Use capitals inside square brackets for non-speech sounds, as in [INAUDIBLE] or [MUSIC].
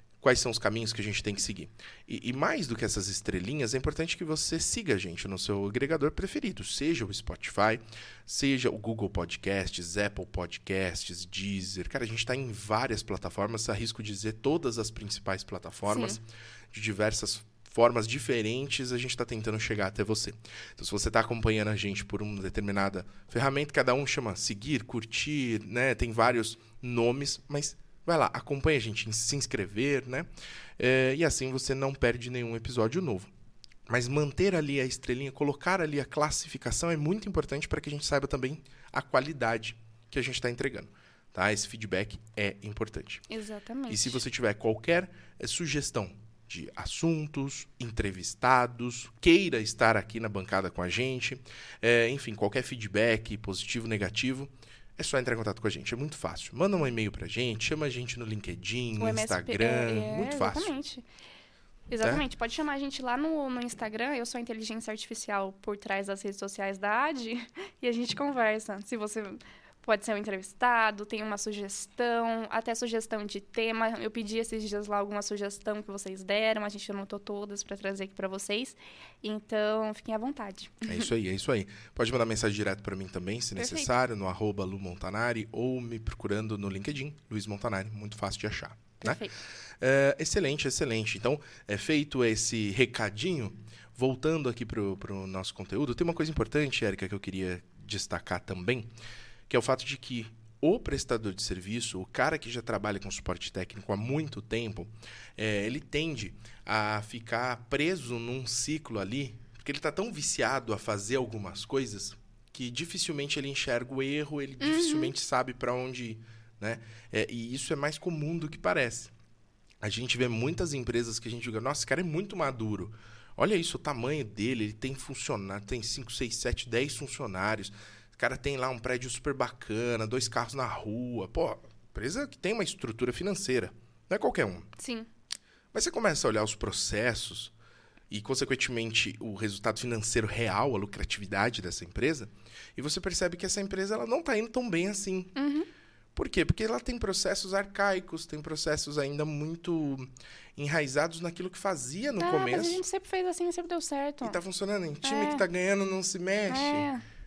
quais são os caminhos que a gente tem que seguir. E, e, mais do que essas estrelinhas, é importante que você siga a gente no seu agregador preferido, seja o Spotify, seja o Google Podcasts, Apple Podcasts, Deezer. Cara, a gente está em várias plataformas, arrisco dizer todas as principais plataformas, Sim. de diversas formas diferentes, a gente está tentando chegar até você. Então, se você está acompanhando a gente por uma determinada ferramenta, cada um chama seguir, curtir, né? Tem vários nomes, mas Vai lá, acompanha a gente, se inscrever, né? É, e assim você não perde nenhum episódio novo. Mas manter ali a estrelinha, colocar ali a classificação é muito importante para que a gente saiba também a qualidade que a gente está entregando. Tá? Esse feedback é importante. Exatamente. E se você tiver qualquer é, sugestão de assuntos, entrevistados, queira estar aqui na bancada com a gente, é, enfim, qualquer feedback, positivo, negativo, é só entrar em contato com a gente. É muito fácil. Manda um e-mail pra gente, chama a gente no LinkedIn, no Instagram. É, muito fácil. Exatamente. Exatamente. É? Pode chamar a gente lá no, no Instagram. Eu sou a inteligência artificial por trás das redes sociais da AD [LAUGHS] e a gente conversa. Se você Pode ser um entrevistado, tem uma sugestão, até sugestão de tema. Eu pedi esses dias lá alguma sugestão que vocês deram, a gente anotou todas para trazer aqui para vocês. Então, fiquem à vontade. É isso aí, é isso aí. Pode mandar mensagem direto para mim também, se Perfeito. necessário, no arroba Lu Montanari ou me procurando no LinkedIn, Luiz Montanari, muito fácil de achar. Né? Perfeito. É, excelente, excelente. Então, é feito esse recadinho, voltando aqui para o nosso conteúdo, tem uma coisa importante, Érica, que eu queria destacar também que é o fato de que o prestador de serviço, o cara que já trabalha com suporte técnico há muito tempo, é, ele tende a ficar preso num ciclo ali, porque ele está tão viciado a fazer algumas coisas que dificilmente ele enxerga o erro, ele uhum. dificilmente sabe para onde ir. Né? É, e isso é mais comum do que parece. A gente vê muitas empresas que a gente diga, nossa, esse cara é muito maduro. Olha isso, o tamanho dele, ele tem funcionário, tem 5, 6, 7, 10 funcionários o cara tem lá um prédio super bacana, dois carros na rua. Pô, empresa que tem uma estrutura financeira. Não é qualquer um. Sim. Mas você começa a olhar os processos e, consequentemente, o resultado financeiro real, a lucratividade dessa empresa, e você percebe que essa empresa ela não está indo tão bem assim. Uhum. Por quê? Porque ela tem processos arcaicos, tem processos ainda muito enraizados naquilo que fazia no ah, começo. Mas a gente sempre fez assim, sempre deu certo. E tá funcionando. Em time é. que tá ganhando não se mexe. É.